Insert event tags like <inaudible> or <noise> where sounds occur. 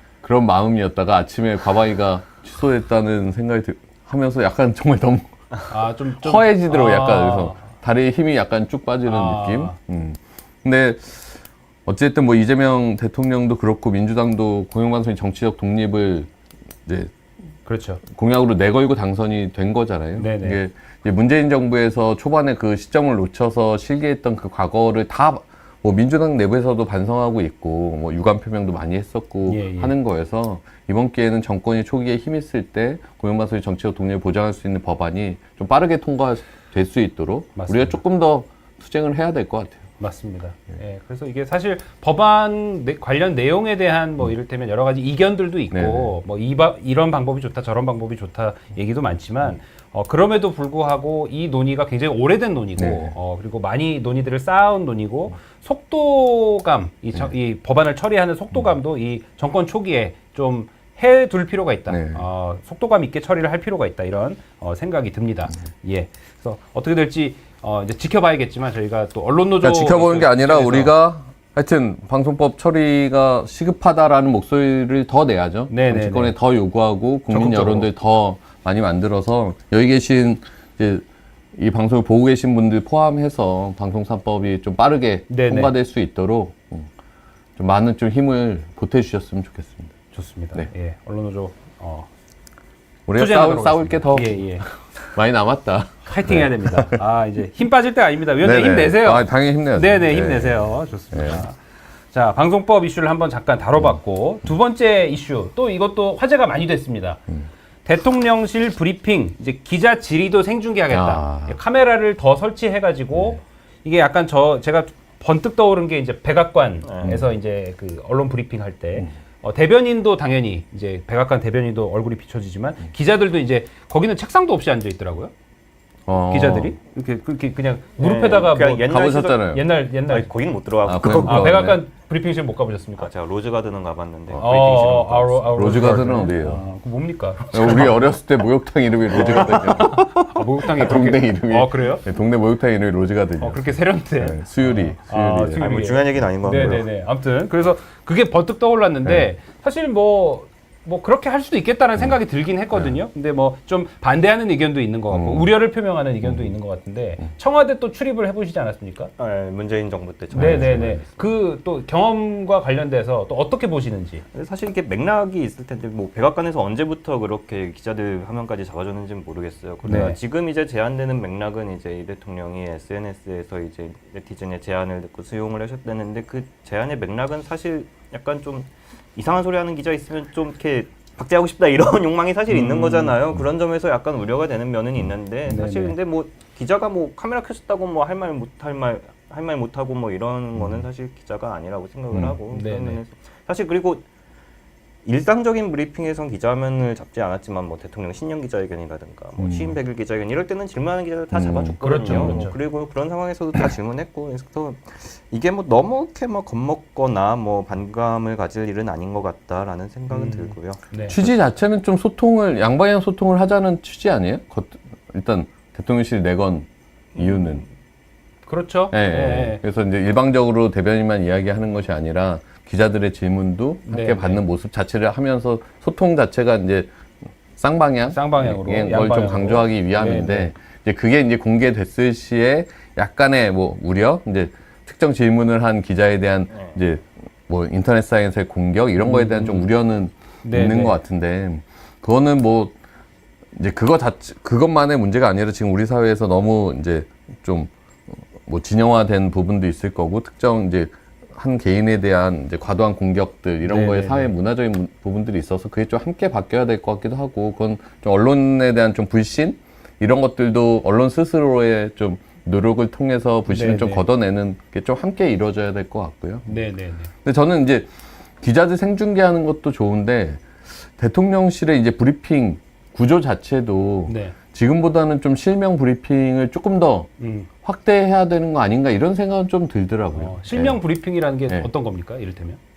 그런 마음이었다가 아침에 과방위가 취소됐다는 생각이 들, 하면서 약간 정말 너무 아, 좀, 좀 허해지더라고요. 약간 아, 그래서 다리에 힘이 약간 쭉 빠지는 아. 느낌. 음. 근데 어쨌든 뭐 이재명 대통령도 그렇고 민주당도 공영방송의 정치적 독립을 이제 그렇죠. 공약으로 내걸고 당선이 된 거잖아요. 네네. 이게 이제 문재인 정부에서 초반에 그 시점을 놓쳐서 실기했던 그 과거를 다 뭐 민주당 내부에서도 반성하고 있고 뭐 유감 표명도 많이 했었고 예, 예. 하는 거여서 이번 기회는 정권이 초기에 힘 있을 때 공영방송의 정치적 독립을 보장할 수 있는 법안이 좀 빠르게 통과될 수 있도록 맞습니다. 우리가 조금 더 투쟁을 해야 될 것 같아요. 맞습니다. 예, 그래서 이게 사실 법안 내- 관련 내용에 대한 뭐 이를테면 여러 가지 이견들도 있고 네네. 뭐 이바, 이런 방법이 좋다 저런 방법이 좋다 얘기도 많지만 어, 그럼에도 불구하고 이 논의가 굉장히 오래된 논의고 네. 어, 그리고 많이 논의들을 쌓아온 논의고 속도감 이, 저- 이 법안을 처리하는 속도감도 이 정권 초기에 좀 해둘 필요가 있다. 네. 어, 속도감 있게 처리를 할 필요가 있다 이런 어, 생각이 듭니다. 예. 그래서 어떻게 될지 어, 이제 지켜봐야겠지만 저희가 또 언론 노조 그러니까 지켜보는 게 아니라 우리가 하여튼 방송법 처리가 시급하다라는 목소리를 더 내야죠. 네네네. 정치권에 더 요구하고 국민 적극적으로. 여론들 더 많이 만들어서 여기 계신 이제 이 방송을 보고 계신 분들 포함해서 방송 3법이 좀 빠르게 네네. 통과될 수 있도록 음, 좀 많은 좀 힘을 보태주셨으면 좋겠습니다. 좋습니다. 네. 예, 언론 노조 어, 우리가 싸울, 투쟁하도록 싸울 게 더 하겠습니다. 예, 예. 많이 남았다. 파이팅 해야 됩니다. 아 이제 힘 빠질 때 아닙니다. 위원장 네네. 힘내세요. 아, 당연히 힘내야죠. 네네 네. 힘내세요. 좋습니다. 자 방송법 이슈를 한번 잠깐 다뤄봤고 두 번째 이슈 또 이것도 화제가 많이 됐습니다. 음. 대통령실 브리핑 이제 기자 질의도 생중계하겠다. 아. 네. 카메라를 더 설치해가지고 이게 약간 저 제가 번뜩 떠오른 게 이제 백악관에서 이제 그 언론 브리핑 할 때. 음. 어, 대변인도 당연히 이제 백악관 대변인도 얼굴이 비춰지지만 기자들도 이제 거기는 책상도 없이 앉아 있더라고요. 어. 기자들이 이렇게 그렇게 그냥 무릎에다가 그냥 뭐 옛날 가보셨잖아요. 옛날 옛날 아니, 거기는 못 들어가고 아, 그 그럼- 아, 어, 백악관 브리핑실 못 가보셨습니까? 아, 제가 로즈 가든은 가봤는데 어, 브리핑실은 못 어, 가봤어요. 아로- 로즈 가든. 어디예요? 아, 그 뭡니까? 우리 어렸을 때 목욕탕 이름이 로즈가든이요. 아, <laughs> 목욕탕이 동네 그렇게- 이름이. 어 그래요? 네, 동네 목욕탕 이름이 로즈가든이요. 어 그렇게 세련돼. 네, 수유리, 수유리. 아, 네. 수유리. 아니, 뭐 중요한 얘기는 아닌 것 같고요. 네네네. 아무튼 그래서 그게 번뜩 떠올랐는데 네. 사실 뭐. 뭐 그렇게 할 수도 있겠다는 생각이 들긴 했거든요. 근데 뭐 좀 반대하는 의견도 있는 것 같고 음. 우려를 표명하는 의견도 있는 것 같은데 청와대 또 출입을 해보시지 않았습니까? 아, 문재인 정부 때 처음 네네네. 그 또 경험과 관련돼서 또 어떻게 보시는지. 근데 사실 이게 맥락이 있을 텐데 뭐 백악관에서 언제부터 그렇게 기자들 화면까지 잡아줬는지는 모르겠어요. 그러나 네. 지금 이제 제안되는 맥락은 이제 이 대통령이 SNS에서 이제 네티즌의 제안을 듣고 수용을 하셨다는데 그 제안의 맥락은 사실 약간 좀 이상한 소리 하는 기자 있으면 좀 이렇게 박제하고 싶다 이런 <laughs> 욕망이 사실 있는 거잖아요. 그런 점에서 약간 우려가 되는 면은 있는데 사실 네네. 근데 뭐 기자가 뭐 카메라 켰었다고 뭐 할 말 못 할 말 할 말 못하고 뭐 이런 거는 사실 기자가 아니라고 생각을 음. 하고 네네. 그런 면에서 사실 그리고 일상적인 브리핑에선 기자면을 잡지 않았지만 뭐 대통령 신년 기자회견이라든가 뭐 음. 취임 100일 기자회견 이럴 때는 질문하는 기자들 다 음. 잡아줬거든요. 그렇죠, 그렇죠. 그리고 그런 상황에서도 다 질문했고 그래서 이게 뭐 너무 이렇게 뭐 겁먹거나 뭐 반감을 가질 일은 아닌 것 같다라는 생각은 음. 들고요. 네. 취지 자체는 좀 소통을 양방향 소통을 하자는 취지 아니에요? 겉- 일단 대통령실 내건 이유는 그렇죠. 예, 예. 예. 그래서 이제 일방적으로 대변인만 이야기하는 것이 아니라 기자들의 질문도 함께 네, 받는 모습 자체를 하면서 소통 자체가 이제 쌍방향 쌍방향으로, 걸좀 양방향으로. 강조하기 위함인데 네, 네. 이제 그게 이제 공개됐을 시에 약간의 뭐 우려 이제 특정 질문을 한 기자에 대한 네. 이제 뭐 인터넷상에서의 공격 이런 거에 대한 좀 우려는 네, 있는 네. 것 같은데 그거는 뭐 이제 그거 자체 그것만의 문제가 아니라 지금 우리 사회에서 너무 이제 좀 뭐 진영화된 부분도 있을 거고 특정 이제 한 개인에 대한 이제 과도한 공격들 이런 네, 거에 네, 사회 문화적인 문- 부분들이 있어서 그게 좀 함께 바뀌어야 될 것 같기도 하고 그건 좀 언론에 대한 좀 불신 이런 것들도 언론 스스로의 좀 노력을 통해서 불신을 네, 좀 네. 걷어내는 게 좀 함께 이루어져야 될 것 같고요. 네, 네, 네. 근데 저는 이제 기자들 생중계하는 것도 좋은데 대통령실의 이제 브리핑 구조 자체도 네. 지금보다는 좀 실명 브리핑을 조금 더 음. 확대해야 되는 거 아닌가 이런 생각은 좀 들더라고요. 어, 실명 네. 브리핑이라는 게 네. 어떤 겁니까? 이를테면?